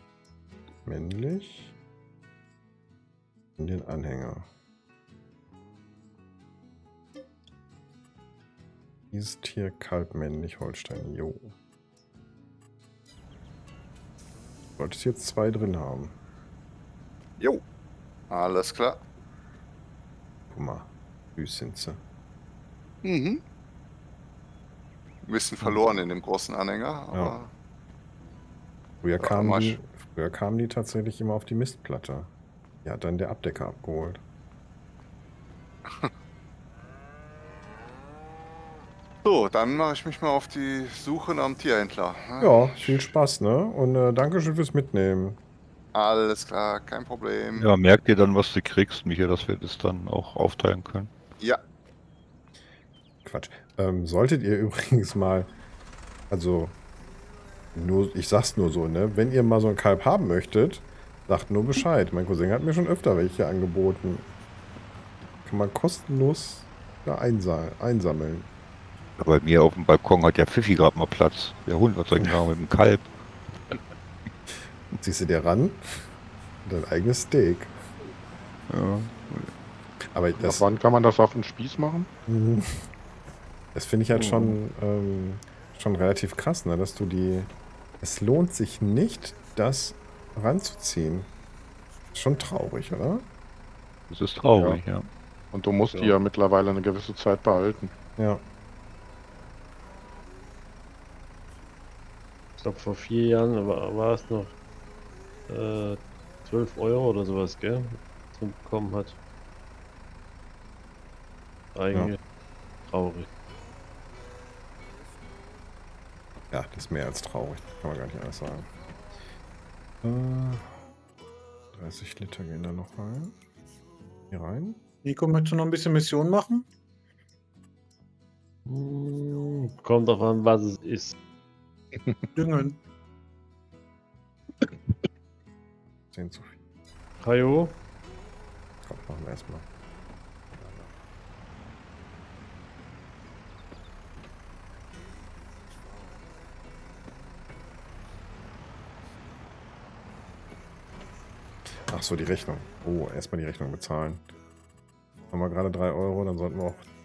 Männlich. In den Anhänger. Dieses Tier Kalb männlich Holstein. Jo. Solltest jetzt zwei drin haben. jo. Alles klar. Guck mal. Süß sind sie. Mhm. Ein bisschen verloren in dem großen Anhänger, aber Früher Ja, kamen, Marsch. die, früher kamen die tatsächlich immer auf die Mistplatte. Die hat dann der Abdecker abgeholt. so, dann mache ich mich mal auf die Suche nach dem Tierhändler. ne? Ja, viel Spaß, ne? Und äh, Dankeschön fürs Mitnehmen. Alles klar, kein Problem. Ja, merkt ihr dann, was du kriegst, Micha, dass wir das dann auch aufteilen können? Ja, Quatsch. Ähm, solltet ihr übrigens mal, also, nur, ich sag's nur so, ne? Wenn ihr mal so ein Kalb haben möchtet, sagt nur Bescheid. Mein Cousin hat mir schon öfter welche angeboten. Kann man kostenlos da einsa einsammeln. Ja, Bei mir auf dem Balkon hat der Pfiffi gerade mal Platz. Der Hund, was soll ich machen mit dem Kalb? Ziehst du dir ran? Dein eigenes Steak. Ja. Aber Ab das, wann kann man das auf den Spieß machen? Mhm. Das finde ich halt schon, ähm, schon relativ krass, ne? dass du die. Es lohnt sich nicht, das ranzuziehen. Schon traurig, oder? Das ist traurig, ja. Und du musst die Ja. ja mittlerweile eine gewisse Zeit behalten. Ja. Glaube vor vier Jahren war, war es noch äh, 12 Euro oder sowas, gell? Was man bekommen hat. Eigentlich ja. traurig. Ja, das ist mehr als traurig. Kann man gar nicht anders sagen. Äh, 30 Liter gehen da noch rein. Hier rein. Nico, möchtest du noch ein bisschen Mission machen? Hm, kommt drauf an, was es ist. Düngen. 10 zu viel. Hajo? Komm, machen wir erstmal. Ach so, die Rechnung. Oh, erstmal die Rechnung bezahlen. Haben wir gerade 3 Euro, dann sollten wir auch